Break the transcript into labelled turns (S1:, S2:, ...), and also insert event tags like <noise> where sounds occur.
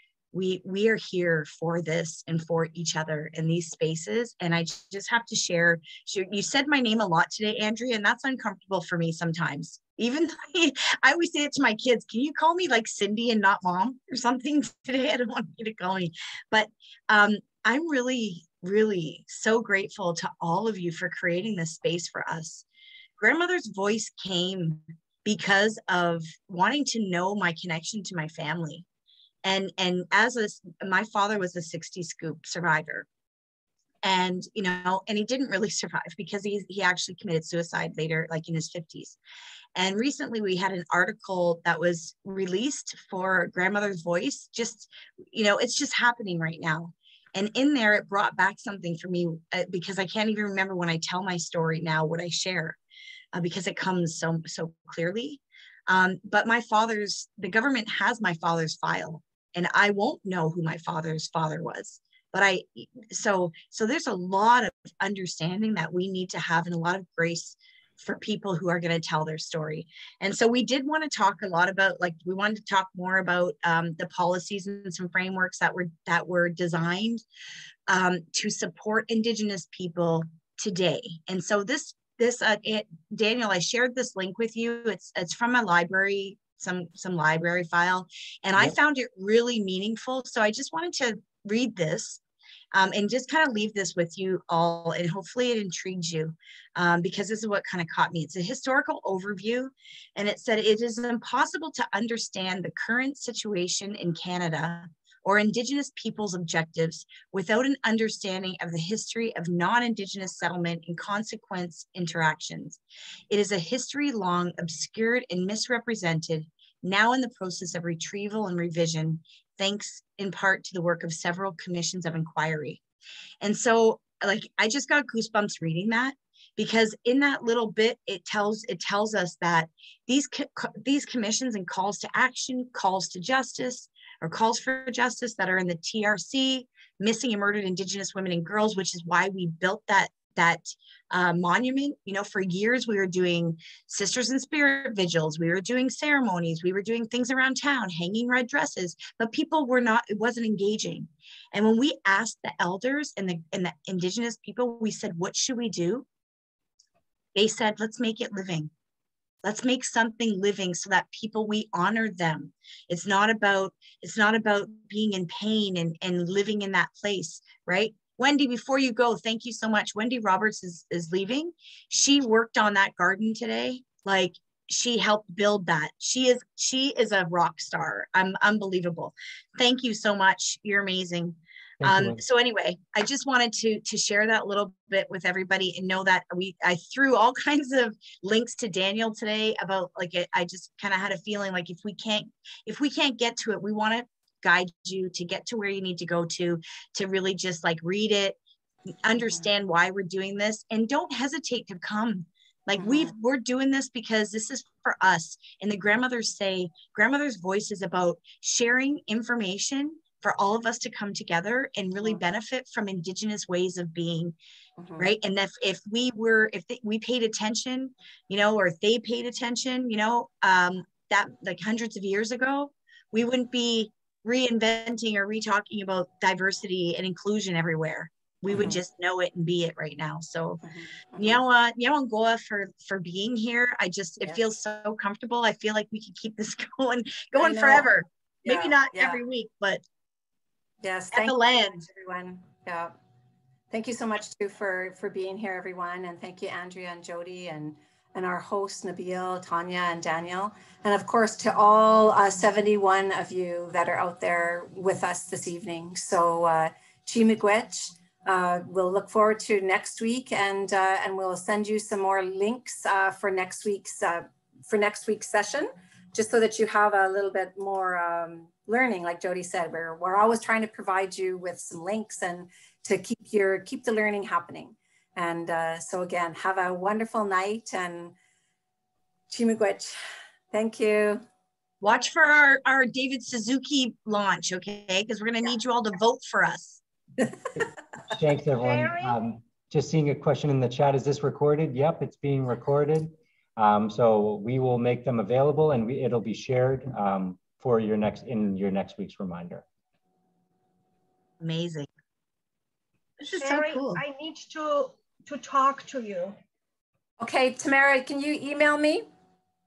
S1: we we are here for this and for each other in these spaces and i just have to share you said my name a lot today andrea and that's uncomfortable for me sometimes. Even <laughs> though i always say it to my kids can you call me like cindy and not mom? or something <laughs> today i don't want you to call me. But um, i'm really really so grateful to all of you for creating this space for us. Grandmother's voice came because of wanting to know my connection to my family and and as a my father was a 60 scoop survivor. And you know and he didn't really <laughs> survive because he, he actually committed suicide later like in his 50s and recently we had an article that was released for grandmother's voice just you know it's just happening right now. And in there it brought back something for me uh, because i can't even remember when i tell my story now what i share uh, because it comes so so clearly. Um, but my father's the government has my father's file and I won't know who my father's father was. But I, so, so there's a lot of understanding that we need to have and a lot of grace for people who are going to tell their story. And so we did want to talk a lot about, like, we wanted to talk more about um, the policies and some frameworks that were that were designed um, to support Indigenous people today. And so this this uh, it, Daniel, I shared this link with you. It's it's from a library some some library file and yep. i found it really meaningful so i just wanted to read this um, and just kind of leave this with you all and hopefully it intrigues you um, because this is what kind of caught me it's a historical overview and it said it is impossible to understand the current situation in canada or Indigenous peoples' objectives without an understanding of the history of non-Indigenous settlement and consequence interactions. It is a history long obscured and misrepresented, now in the process of retrieval and revision, thanks in part to the work of several commissions of inquiry. And so like I just got goosebumps reading that because in that little bit it tells it tells us that these co these commissions and calls to action calls to justice or calls for justice that are in the TRC, missing and murdered Indigenous women and girls, which is why we built that that uh, monument. You know, for years we were doing Sisters in Spirit vigils, we were doing ceremonies, we were doing things around town, hanging red dresses, but people were not. It wasn't engaging. And when we asked the elders and the and the Indigenous people, we said, "What should we do?" They said, "Let's make it living." Let's make something living so that people we honor them. It's not about it's not about being in pain and and living in that place right? Wendy before you go thank you so much. Wendy roberts is is leaving. She worked on that garden today. Like she helped build that. She is she is a rock star. I'm unbelievable. Thank you so much. You're amazing um, so anyway, I just wanted to to share that little bit with everybody and know that we I threw all <laughs> kinds of links to Daniel today about like it, I just kind of had a feeling like if we can't if we can't get to it, we want to guide you to get to where you need to go to to really just like read it, understand why we're doing this, and don't hesitate to come Like we've we're doing this because this is for us. And the grandmothers say grandmother's voice is about sharing information for all of us to come together and really
S2: Mhm.
S1: benefit from indigenous ways of being
S2: Mhm.
S1: right and if if we were if they, we paid attention you know or if they paid attention you know um that like hundreds of years ago we wouldn't be reinventing or re-talking about diversity and inclusion everywhere we would
S2: Mhm.
S1: just know it and be it right now so
S2: Mhm. Mhm.
S1: Nyawa, Nyawa Ngoa for for being here. I just it
S2: Yes.
S1: feels so comfortable. I feel like we can keep this <laughs> going going forever. Maybe not
S2: yeah.
S1: every week, but
S2: Yes,
S1: at
S2: thank
S1: the
S2: you
S1: land.
S2: much, everyone. Yeah. Thank you so much too for for being here, everyone, and thank you, Andrea and Jody, and and our hosts Nabil, Tanya, and Daniel, and of course to all uh, 71 of you that are out there with us this evening. So, uh, Chi Miigwech, uh, we'll look forward to next week, and uh, and we'll send you some more links uh, for next week's uh, for next week's session, just so that you have a little bit more um, learning. Like Jody said, we're we're always trying to provide you with some links and to keep your keep the learning happening. And uh, so again, have a wonderful night and Chi Miigwech. Thank you.
S1: Watch for our, our David Suzuki launch, okay? Because we're gonna need you all to vote for us.
S3: Thanks, everyone. Um, just seeing a question in the chat. Is this recorded? Yep, it's being recorded. Um, so we will make them available and we, it'll be shared um, for your next in your next week's reminder.
S1: Amazing. This is
S4: Sherry,
S1: so cool.
S4: I need to to talk to you.
S2: Okay, Tamara, can you email me?